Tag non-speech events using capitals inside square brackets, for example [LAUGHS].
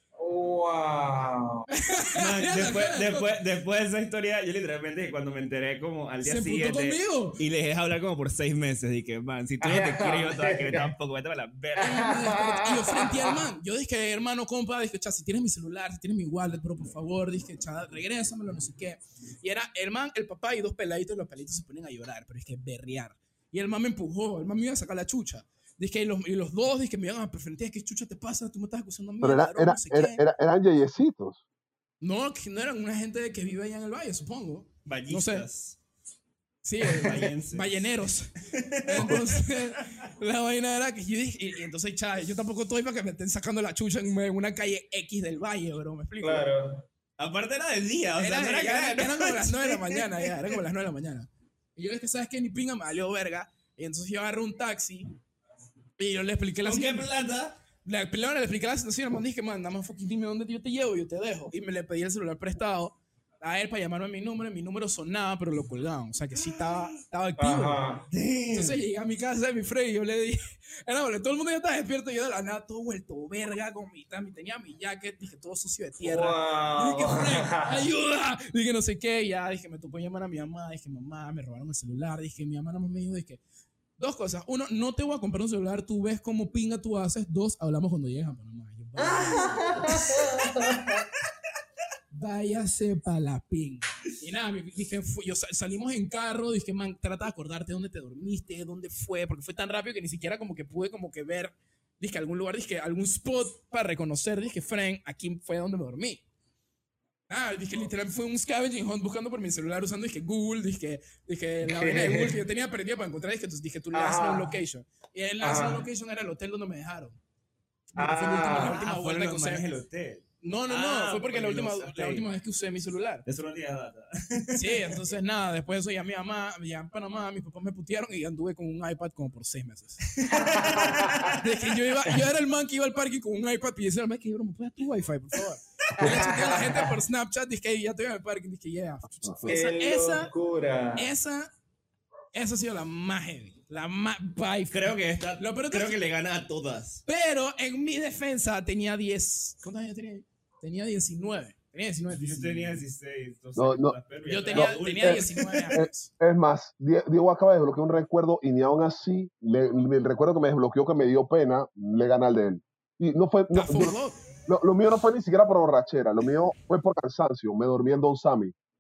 ¡Wow! [LAUGHS] Man, [LAUGHS] después, después, después de esa historia, yo literalmente cuando me enteré como al día Se siguiente conmigo. y le dejé hablar como por seis meses, dije, man, si tú no te [LAUGHS] quieres, yo no te voy a querer tampoco, vete a la verga. Y yo frente al man, yo dije, hermano, compa, dije, cha, si tienes mi celular, si tienes mi wallet, bro, por favor, dije, cha, regrésamelo, no sé qué. Y era el man, el papá y dos peladitos, y los peladitos se ponen a llorar, pero es que berrear. Y el man me empujó, el man me iba a sacar la chucha. Dije, y los, y los dos, dije, me iban a preferir, ¿qué chucha te pasa? Tú me estás acusando a mí, Pero era, ladrón, era, no sé era, era- eran yeyecitos. No, que no eran una gente que vive allá en el valle, supongo. Ballistas. Sí, eh, balleneros. [LAUGHS] Entonces, la vaina era que yo dije, y, y entonces, cha, yo tampoco estoy para que me estén sacando la chucha en en una calle X del valle, bro, ¿me explico? Claro. Aparte era del día, o sea, Era- no era era de eran como las 9 de la mañana, ya, eran como las 9 de la mañana. Y yo es que, ¿sabes qué? Ni pinga me valió verga. Y entonces yo agarré un taxi y yo le expliqué la ¿Con qué plata? Le, primero le expliqué la situación, el man dije, man, dame fucking dime dónde yo te llevo, yo te dejo. Y me le pedí el celular prestado a él para llamarme a mi número, mi número sonaba, pero lo colgaban. O sea que sí estaba, estaba activo. Ajá. Entonces llegué a mi casa de mi Frey y yo le dije, [LAUGHS] era, bueno, todo el mundo ya estaba despierto, yo de la nada todo vuelto verga con mi, tenía mi jacket, dije todo sucio de tierra. Dije. Frey, ayuda. Dije, no sé qué, ya, dije, me tocó llamar a mi mamá, dije, mamá, me robaron el celular, dije, mi mamá no me dijo, dije, dos cosas, uno, no te voy a comprar un celular, tú ves cómo pinga tú haces, dos, hablamos cuando llegues a Panamá. [LAUGHS] Váyase para la pinga. Y nada, dije, yo sal- salimos en carro, dije, man, trata de acordarte dónde te dormiste, dónde fue, porque fue tan rápido que ni siquiera como que pude como que ver, dije, algún lugar, dije, algún spot para reconocer, dije, Frank, aquí fue donde me dormí. Ah, dije, literal, fue un scavenging hunt buscando por mi celular usando, dije, Google, dije, dije, la vaina de Google que yo tenía perdida para encontrar, dije, entonces dije, tu last known location. Y el last known location era el hotel donde me dejaron. Porque fue la última, la Ah, última Ah, vuelta manes del hotel. No, no, no, Ah, fue porque la última, usaste la última vez que usé mi celular. Eso no tiene data. Sí, entonces nada, después de eso ya mi mamá, ya en Panamá, mis papás me putearon y anduve con un iPad como por seis meses. [LAUGHS] De que yo, iba, yo era el man que iba al parque con un iPad y decía al man que, bro, ¿me puedes tu wifi, por favor? Y le a la gente por Snapchat, dije, "Hey, ya estoy en el parque, dije, yeah. Esa, Qué esa, locura. esa, esa ha sido la más heavy, la más. Creo que esta. Lo peor es creo que- que le gana a todas. Pero en mi defensa tenía 10, ¿cuántos años tenía? Tenía 19. Tenía 19. Yo tenía 16. entonces, No, no. pero Yo tenía, adulto. tenía 19 años. Es más, Die- Diego acaba de desbloquear un recuerdo y ni aún así, le- el recuerdo que me desbloqueó que me dio pena, le gana al de él. Y no fue, no, yo- lo, lo mío no fue ni siquiera por borrachera, lo mío fue por cansancio. Me dormí en Don Sammy.